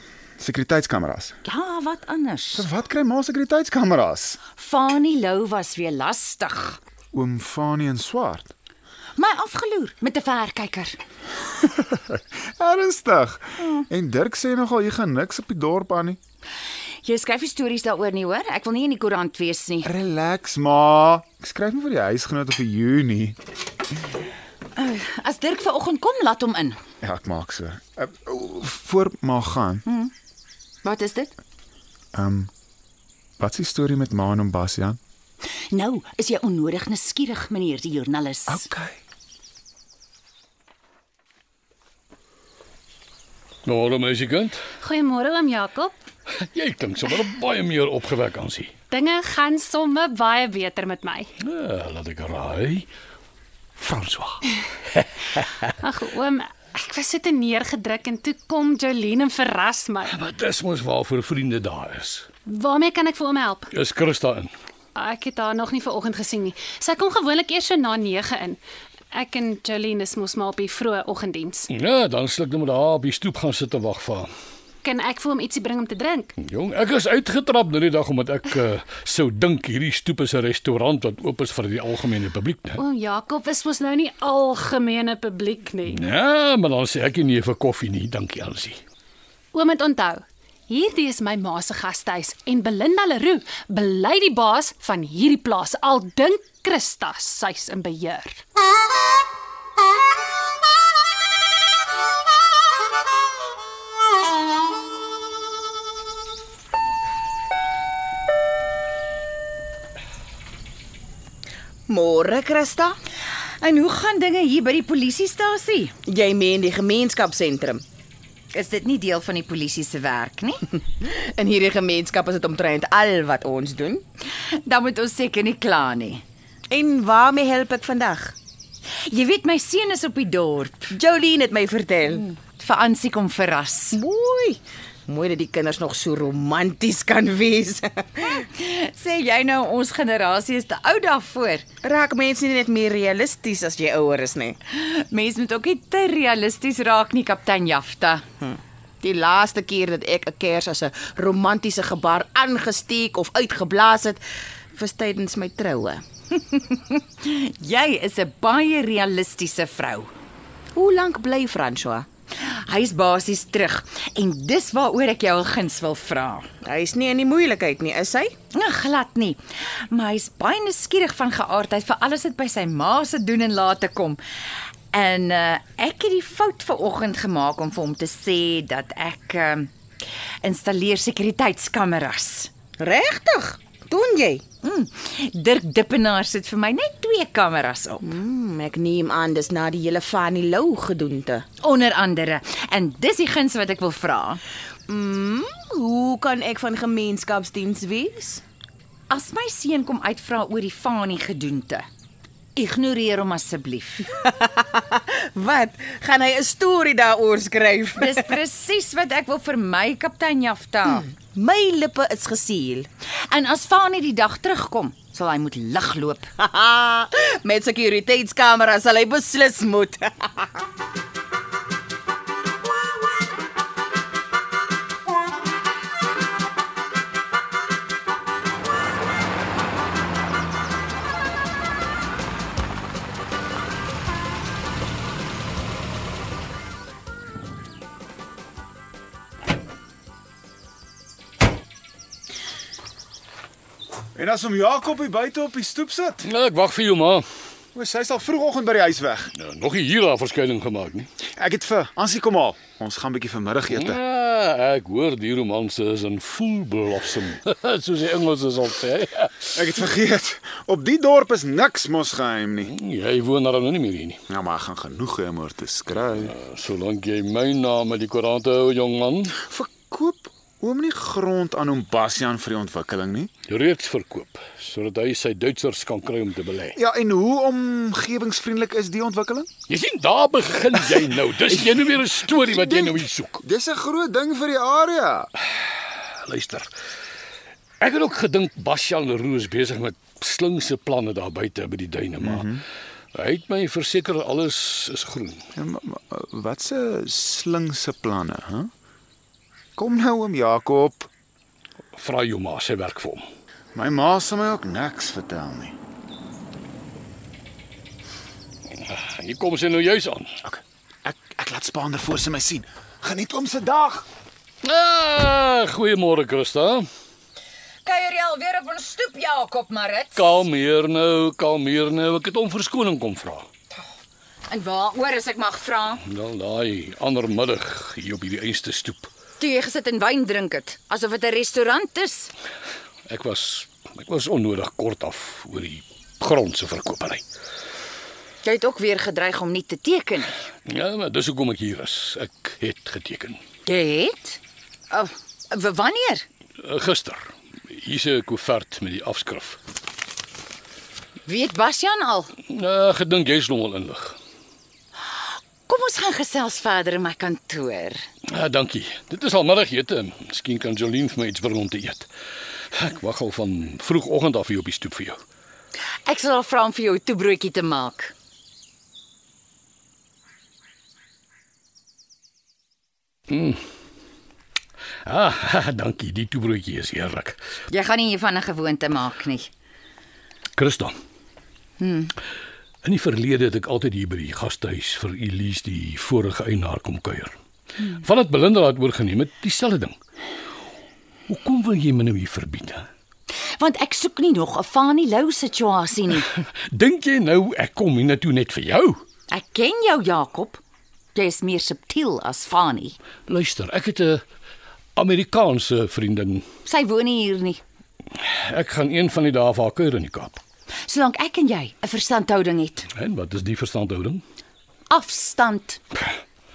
Sekuriteitskameras. Ja, wat anders? So wat kry ma sekuriteitskameras? Fanie Lou was weer lastig. Oom Fanie en Swart. My afgeloer met 'n verkyker. Ernstig. En Dirk sê nogal jy gaan niks op die dorp aan nie. Jy skryf nie stories daaroor nie, hoor? Ek wil nie in die koerant wees nie. Relax ma. Ek skryf nie vir die huisgenoot of vir Junie. As Dirk vanoggend kom, laat hom in. Ja, ek maak so. Hm. Uh, o, Voor ma gaan. Wat is dit? Wat is die storie met ma en Ombasian? Nou, is jy onnodig nuuskierig, meneer die joernalis. Okay. Môre meisiekind. Goeiemôre oom Jakob. Jy klink sommer baie meer opgewek aan sy. Dinge gaan somme baie beter met my. Ja, laat ek raai. François. Ag oom, ek was so te neergedruk en toe kom Jolene en verras my. Maar dis mos waarvoor vriende daar is. Waarmee kan ek vir oom help? Is Christa in. Ek het haar nog nie vanoggend gesien nie. Sy kom gewoonlik eers so na 9 in. Ek en Jolene is mos maar op die vroeë oggenddiens. Ja, dan sal ek net met haar op die stoep gaan sit en wag vir haar. Kan ek vir hom ietsie bring om te drink? Jong, ek is uitgetrap nou die dag omdat ek uh, sou dink hierdie stoep is 'n restaurant wat oop is vir die algemene publiek, né? Oom Jakob is mos nou nie algemene publiek nie. Ja, maar dan sê ek nie nee vir koffie nie, dankie Elsie. Oom het onthou. Hierdie is my ma se gastehuis en Belinda Leroux bely die baas van hierdie plaas. Al dink Christa sy's in beheer. Môre, Christa. En hoe gaan dinge hier by die polisiestasie? Jy meen die gemeenskapsentrum. Is dit nie deel van die polisie se werk nie? In hierdie gemeenskap is dit omtrent al wat ons doen. Dan moet ons seker nie kla nie. En waarmee help ek vandag? Jy weet my seun is op die dorp. Jolene het my vertel. Vir Ansie kom verras. Mooi. Mooi dat die kinders nog so romanties kan wees. Sê jy nou ons generasie is te oud daarvoor. Raak mense nie net meer realisties as jy ouer is nie. Mens moet ook nie te realisties raak nie, kaptein Jafta. Die laaste keer dat ek 'n kers as 'n romantiese gebaar aangesteek of uitgeblaas het, was tydens my troue. Jy is 'n baie realistiese vrou. Hoe lank bly François? Hy's basies terug en dis waaroor ek jou al guns wil vra. Hy's nie in die moeilikheid nie, is hy? Nou glad nie. Maar hy's baie nuuskierig van geaardheid vir alles wat by sy ma se doen en late kom. En uh, ek het die fout vanoggend gemaak om vir hom te sê dat ek uh, installeer sekuriteitskameras. Regtig? Doen jy? Mm. Dirk Dippenaar sit vir my net twee kameras op. Hmm, ek neem aan dis na die hele van die lou gedoente. Onder andere, en dis die guns wat ek wil vra. Hmm, hoe kan ek van gemeenskapsdiens wees? As my seun kom uitvra oor die fanie gedoente, ignoreer hom asseblief. Wat? Gaan hy 'n storie daaroor skryf? Dis presies wat ek wil vermy, kaptein Jafta. Hmm. My lippe is gesiel. En as Fanie die dag terugkom, sal hy moet lig loop. Haha, Met sekuriteitskamera sal hy beslis moet. En as om Jakob hier buite op die stoep sit. Nou, ek wag vir jou maar. O, sy's al vroegoggend by die huis weg. Nou, nog nie hier daar verskyning gemaak nie. Ek het vir Ansie kom haal. Ons gaan 'n bietjie vanmiddagete. Ja, ek hoor die romanse is in full blossom, soos die Engelsers al sê. Ek het vergeet. Op die dorp is niks mos geheim nie. Jy woon daar nou nie meer hier nie. Nou maar ek gaan genoeg hê om oor te skryf. Solank jy my naam uit die koerant hou, jong man, Verkoop oom nie grond aan hom Bastian vir die ontwikkeling nie. reeds verkoop sodat hy sy Duitsers kan kry om te belê. Ja, en hoe omgewingsvriendelik is die ontwikkeling? Jy sien, daar begin jy nou. Dis jy nou weer 'n storie wat jy nou hier soek. Dis 'n groot ding vir die area. Luister. Ek het ook gedink Basjal Leroux is besig met slinkse planne daar buite by die duine, maar mm -hmm. hy het my verseker alles is groen. Ja, maar- maar Wat se slinkse planne, hè? Huh? Kom nou oom Jakob. Vra jou ma, sy werk vir hom. My ma sal my ook niks vertel nie. Hier kom sy nou juis aan. Ek ek, ek laat Spaander voor sy my sien. Geniet oom se dag. Ah, goeiemôre Christa. Kuier jy al weer op 'n stoep, Jakob Marit? Kalm hier nou, kalm hier nou. Ek het om verskoning kom vra. En waaroor as ek mag vra? Dan daai ander middag hier op hierdie einste stoep. Toe jy gesit en wyn drink het, asof dit 'n restaurant is. Ek was ek was onnodig kort af oor die grond se verkopery. Jy het ook weer gedreig om nie te teken nie. Ja, maar dis hoekom ek hier is. Ek het geteken. Jy het? Oh, w- wanneer? Uh, Gister. Hier's 'n koevert met die afskrif. Weet Basjan al? Uh, gedink jy's nog wel inlig. Kom ons gaan gesels verder in my kantoor. Ah, dankie. Dit is al middagete en miskien kan Jolien vir my iets bring om te eet. Ek wag al van vroegoggend af hier op die stoep vir jou. Ek sal haar vra om vir jou 'n toebroodjie te maak. Ah, dankie. Die toebroodjie is heerlik. Jy gaan nie hiervan 'n gewoonte maak nie. Christa. Hm. In die verlede het ek altyd hier by die gastehuis vir Elise die vorige eienaar kom kuier. Hmm. Van dit Belinda het oorgeneem het dieselfde ding. Hoekom wil jy my nou hier verbied? Hè? Want ek soek nie nog 'n Fanie Lou situasie nie. Dink jy nou ek kom hiernatoe net vir jou? Ek ken jou Jakob. Jy is meer subtiel as Fanie. Luister, ek het 'n Amerikaanse vriendin. Sy woon nie hier nie. Ek gaan een van die dae vir haar kuier in die Kaap. Solank ek en jy 'n verstandhouding het. En wat is die verstandhouding? Afstand.